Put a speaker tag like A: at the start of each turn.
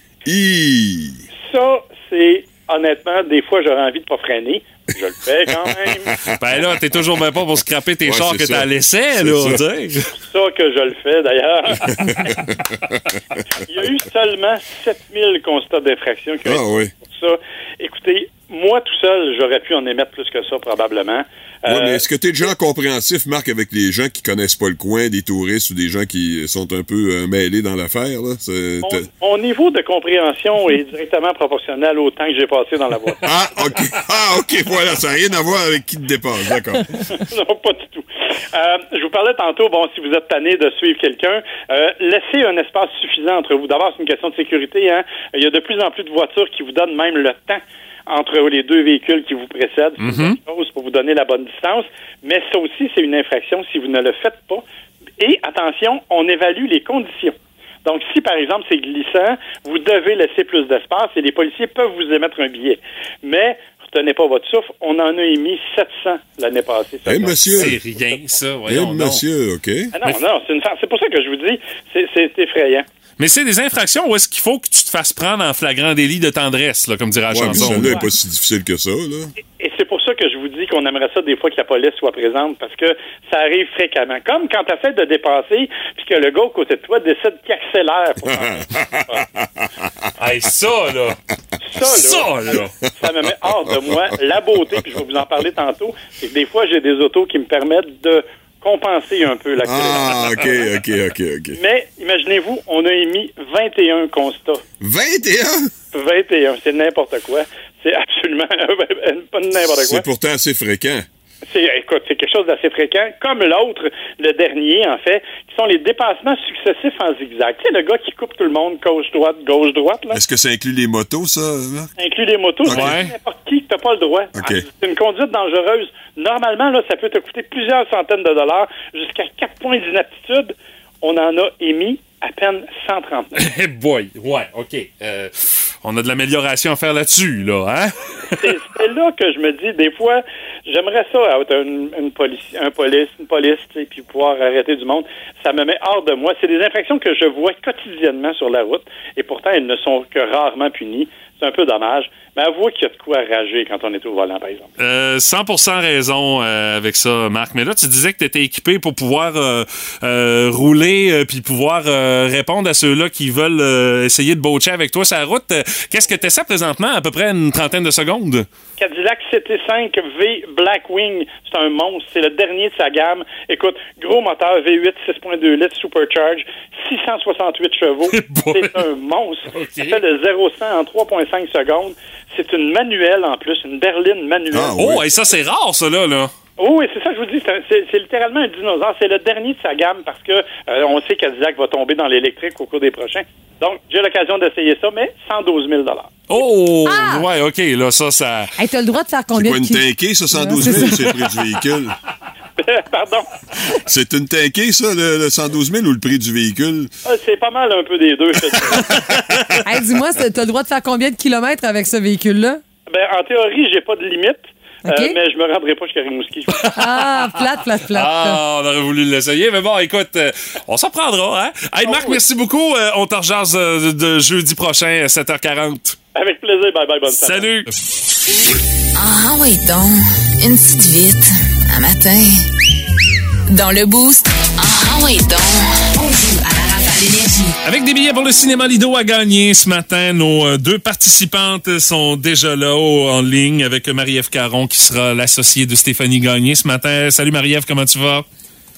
A: Ça, c'est, honnêtement, des fois, j'aurais envie de pas freiner. Je le fais quand même.
B: Ben là, t'es toujours même pas pour scraper tes
A: Ouais,
B: chars
A: c'est
B: que
A: ça.
B: t'as laissé,
A: C'est
B: là.
A: ça.
B: tu sais.
A: C'est pour ça que je le fais, d'ailleurs. Il y a eu seulement 7000 constats d'infraction qui ont été
C: Ah, oui.
A: pour ça. Écoutez, moi tout seul, j'aurais pu en émettre plus que ça, probablement.
C: Ouais,
A: Euh,
C: mais est-ce que t'es déjà compréhensif, Marc, avec les gens qui connaissent pas le coin, des touristes ou des gens qui sont un peu euh, mêlés dans l'affaire, là? C'est- t'as-
A: mon niveau de compréhension est directement proportionnel au temps que j'ai passé dans la voie.
C: Ah, OK. Ah, OK, voilà, ça n'a rien à voir avec qui te dépasse, d'accord.
A: non, pas du tout. Euh, je vous parlais tantôt, bon, si vous êtes tanné de suivre quelqu'un, euh, laissez un espace suffisant entre vous. D'abord, c'est une question de sécurité. Hein. Il y a de plus en plus de voitures qui vous donnent même le temps entre les deux véhicules qui vous précèdent. C'est
D: Mhm.
A: une chose pour vous donner la bonne distance. Mais ça aussi, c'est une infraction si vous ne le faites pas. Et attention, on évalue les conditions. Donc, si par exemple c'est glissant, vous devez laisser plus d'espace et les policiers peuvent vous émettre un billet. Mais retenez pas votre souffle, on en a émis 700 l'année passée.
C: Eh, monsieur.
B: C'est rien, ça.
C: Eh,
B: Voyons donc.
C: monsieur, OK.
A: Ah non, non, c'est une farce. C'est pour ça que je vous dis, c'est- c'est effrayant.
B: Mais c'est des infractions où est-ce qu'il faut que tu te fasses prendre en flagrant délit de tendresse, là, comme dirait la
C: Ouais, mais
B: chanson.
C: celle-là n'est pas si difficile que ça, là.
A: Et c'est pour ça que je vous dis qu'on aimerait ça des fois que la police soit présente, parce que ça arrive fréquemment. Comme quand tu fait de dépasser, puis que le gars au côté de toi décide qu'il accélère. Pour...
B: Hey, ça, là!
A: ça, là, ça me met hors de moi. La beauté, puis je vais vous en parler tantôt, c'est que des fois, j'ai des autos qui me permettent de compenser un peu la
C: Ah, OK, OK, OK, OK.
A: Mais imaginez-vous, on a émis 21 constats.
C: 21?
A: 21, c'est n'importe quoi. C'est absolument euh, pas n'importe quoi.
C: C'est pourtant assez fréquent.
A: C'est, écoute, c'est quelque chose d'assez fréquent, comme l'autre, le dernier, en fait, qui sont les dépassements successifs en zigzag. Tu sais, le gars qui coupe tout le monde gauche-droite, gauche-droite, là.
C: Est-ce que ça inclut les motos, ça, là?
A: Ça inclut les motos,
C: Ok.
A: ça inclut n'importe qui, t'as pas le droit.
C: OK.
A: C'est une conduite dangereuse. Normalement, là, ça peut te coûter plusieurs centaines de dollars, jusqu'à 4 points d'inaptitude. On en a émis à peine 139.
B: Eh boy, ouais, ok. Euh, on a de l'amélioration à faire là-dessus, là, hein?
A: C'est c'est là que je me dis, des fois, j'aimerais ça hein, être une, une police, un police, une police, tu sais, puis pouvoir arrêter du monde. Ça me met hors de moi. C'est des infractions que je vois quotidiennement sur la route, et pourtant, elles ne sont que rarement punies. C'est un peu dommage. Mais avouez qu'il y a de quoi rager quand on est au volant, par exemple.
B: Euh, 100% raison euh, avec ça, Marc. Mais là, tu disais que tu étais équipé pour pouvoir euh, euh, rouler euh, puis pouvoir euh, répondre à ceux-là qui veulent euh, essayer de botcher avec toi sur la route. Euh, Qu'est-ce que tu essaies présentement? À peu près une trentaine de secondes?
A: Cadillac CT5 V Blackwing, c'est un monstre, c'est le dernier de sa gamme. Écoute, gros moteur V8 6.2 litres supercharge, 668 chevaux, c'est un monstre. Ça fait le 0 100 en 3.5 secondes. C'est une manuelle en plus, une berline manuelle.
C: Ah,
B: oh, et ça, c'est rare, ça, là. là.
A: Oh, oui, c'est ça, que je vous dis, c'est un- c'est c'est littéralement un dinosaure. C'est le dernier de sa gamme parce que euh, on sait que Cadillac va tomber dans l'électrique au cours des prochains. Donc, j'ai l'occasion d'essayer ça, mais 112 000
B: Oh,
E: Ah!
B: ouais, OK, là, ça, ça...
E: Hey, t'as le droit de faire combien de kilomètres?
C: Tinqué, ça, 112 000,
E: Ouais, c'est
C: c'est le prix du véhicule.
A: Pardon?
C: C'est une tinquée, ça, le, le 112 000 ou le prix du véhicule?
A: Ah, C'est pas mal un peu des deux. effectivement.
E: Hey, dis-moi, c'est- t'as le droit de faire combien de kilomètres avec ce véhicule-là?
A: Ben, en théorie, j'ai pas de limite, euh,
E: OK.
A: mais je me rendrai pas jusqu'à Rimouski.
E: Ah, plate, plate, plate.
B: Ah, on aurait voulu l'essayer, mais bon, écoute, euh, on s'en prendra, hein? Hey,
A: Ah,
B: Marc, merci beaucoup. Euh, on te rejase euh, de, de jeudi prochain, euh, à 7h40.
A: Avec plaisir, bye bye, bonne semaine.
B: Salut!
F: Ah oui, donc, une petite vite, un matin. Dans le boost. Ah oui, donc, on joue à la rafale énergie.
B: Avec des billets pour le cinéma Lido à gagner ce matin, nos euh, deux participantes sont déjà là au- en ligne avec Marie-Ève Caron qui sera l'associée de Stéphanie Gagné ce matin. Salut Marie-Ève, comment tu vas?